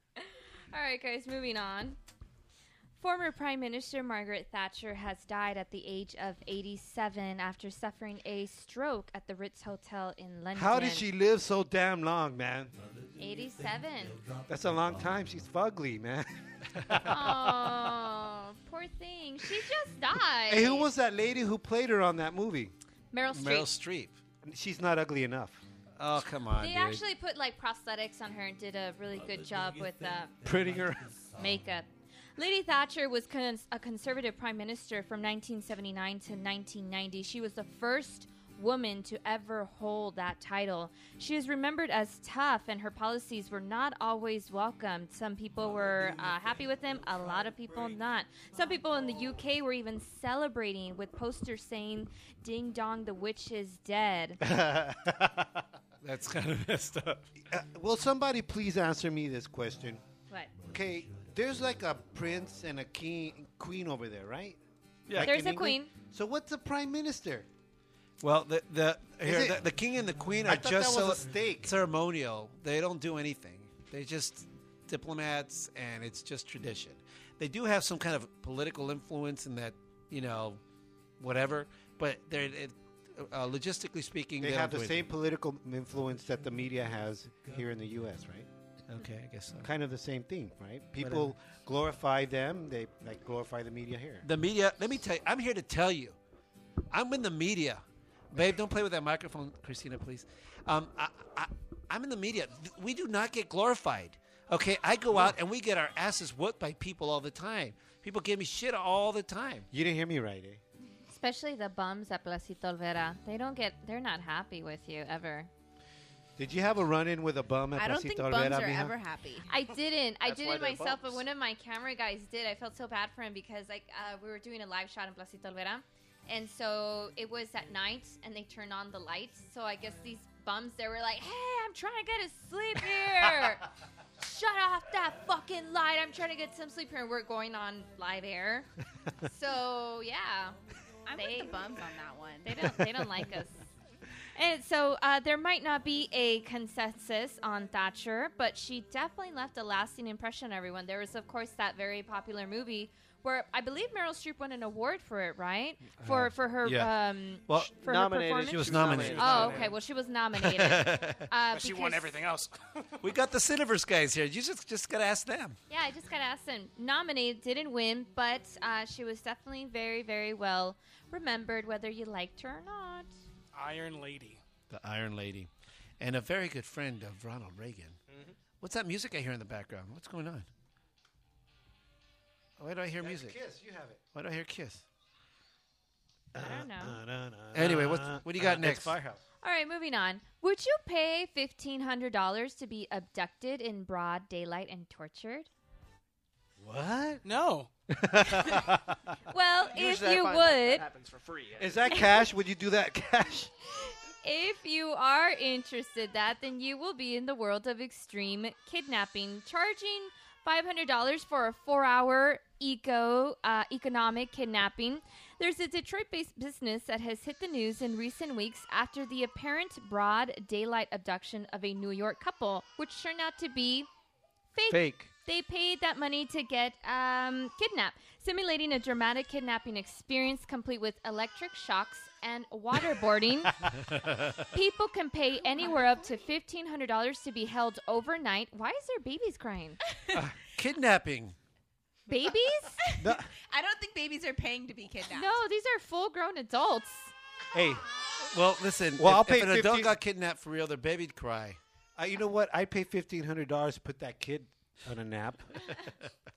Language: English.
All right, guys, moving on. Former Prime Minister Margaret Thatcher has died at the age of 87 after suffering a stroke at the Ritz Hotel in London. How did she live so damn long, man? 87. That's a long time. She's fugly, man. oh, poor thing. She just died. Hey, who was that lady who played her on that movie? Meryl Streep? Meryl Streep. She's not ugly enough. Oh come on, they dude. Oh, actually put like prosthetics on her and did a really good job with uh, Pretty girl. makeup. Lady Thatcher was cons- a conservative prime minister from 1979 to 1990. She was the first woman to ever hold that title. She is remembered as tough, and her policies were not always welcomed. Some people were uh, happy with them, a lot of people not. Some people in the UK were even celebrating with posters saying, Ding dong, the witch is dead. That's kind of messed up. Uh, will somebody please answer me this question? what? Okay, there's like a prince and a king, queen over there, right? Yeah. Like There's in a England? queen. So what's a prime minister? Well, the the, here, it- the the king and the queen I are thought just that was so a steak. ceremonial. They don't do anything. They're just diplomats, and it's just tradition. They do have some kind of political influence in that, you know, whatever. But they're it, uh, logistically speaking, They they have don't the do same political influence that the media has here in the U.S., right? anything. Okay, I guess so. uh, Kind of the same thing, right? People glorify them. They like glorify the media here. The media. Let me tell you. I'm here to tell you. I'm in the media, babe. Don't play with that microphone, Christina, please. Um, I, I, I'm in the media. Th- We do not get glorified. Okay, I go out and we get our asses whooped by people all the time. People give me shit all the time. You didn't hear me right, eh? Especially the bums at Placito Olvera. They don't get, they're not happy with you ever. Did you have a run-in with a bum at I don't Placito think Olvera, bums are mija? ever happy. I didn't. I That's why didn't they're myself, but bumps. one of my camera guys did. I felt so bad for him because like uh, we were doing a live shot in Placito Olvera, and so it was at night, and they turned on the lights. So I guess these bums they were like, "Hey, I'm trying to get to sleep here. Shut off that fucking light. I'm trying to get some sleep here." And we're going on live air. so yeah, I'm They- with the bums on that one. they don't. They don't like us. And so uh, there might not be a consensus on Thatcher, but she definitely left a lasting impression on everyone. There was, of course, that very popular movie where I believe Meryl Streep won an award for it, right? For for her Uh, yeah. um, Well, for her nominated. performance. She was nominated. oh, okay. Well, she was nominated. uh, But she won because- everything else. We got the Cineverse guys here. You just just gotta ask them. Yeah, I just got to ask them. Nominated, didn't win, but uh, she was definitely very, very well remembered, whether you liked her or not. Iron Lady. Mm-hmm. The Iron Lady, and a very good friend of Ronald Reagan What's that music I hear in the background? What's going on? Why do I hear That's music? Kiss, you have it. Why do I hear Kiss? I don't know. Anyway, what's, what do you got Uh, next? It's Firehouse. All right, moving on. Would you pay fifteen hundred dollars to be abducted in broad daylight and tortured? What? No. Well, if Usually I you find that- that would, happens for free. eh? Is that cash? Would you do that cash? if you are interested that, then you will be in the world of extreme kidnapping, charging five hundred dollars for a four-hour eco uh, economic kidnapping. There's a Detroit-based business that has hit the news in recent weeks after the apparent broad daylight abduction of a New York couple, which turned out to be Fake. they paid that money to get um, kidnapped, simulating a dramatic kidnapping experience complete with electric shocks and waterboarding. People can pay anywhere up to $1,500 to be held overnight. Why is there babies crying? Uh, Kidnapping. babies? I don't think babies are paying to be kidnapped. No, these are full grown adults. Hey, well, listen. Well, I'll if, pay if an adult 50 got kidnapped for real, their baby'd cry. Uh, you know what? I'd pay fifteen hundred dollars to put that kid on a nap.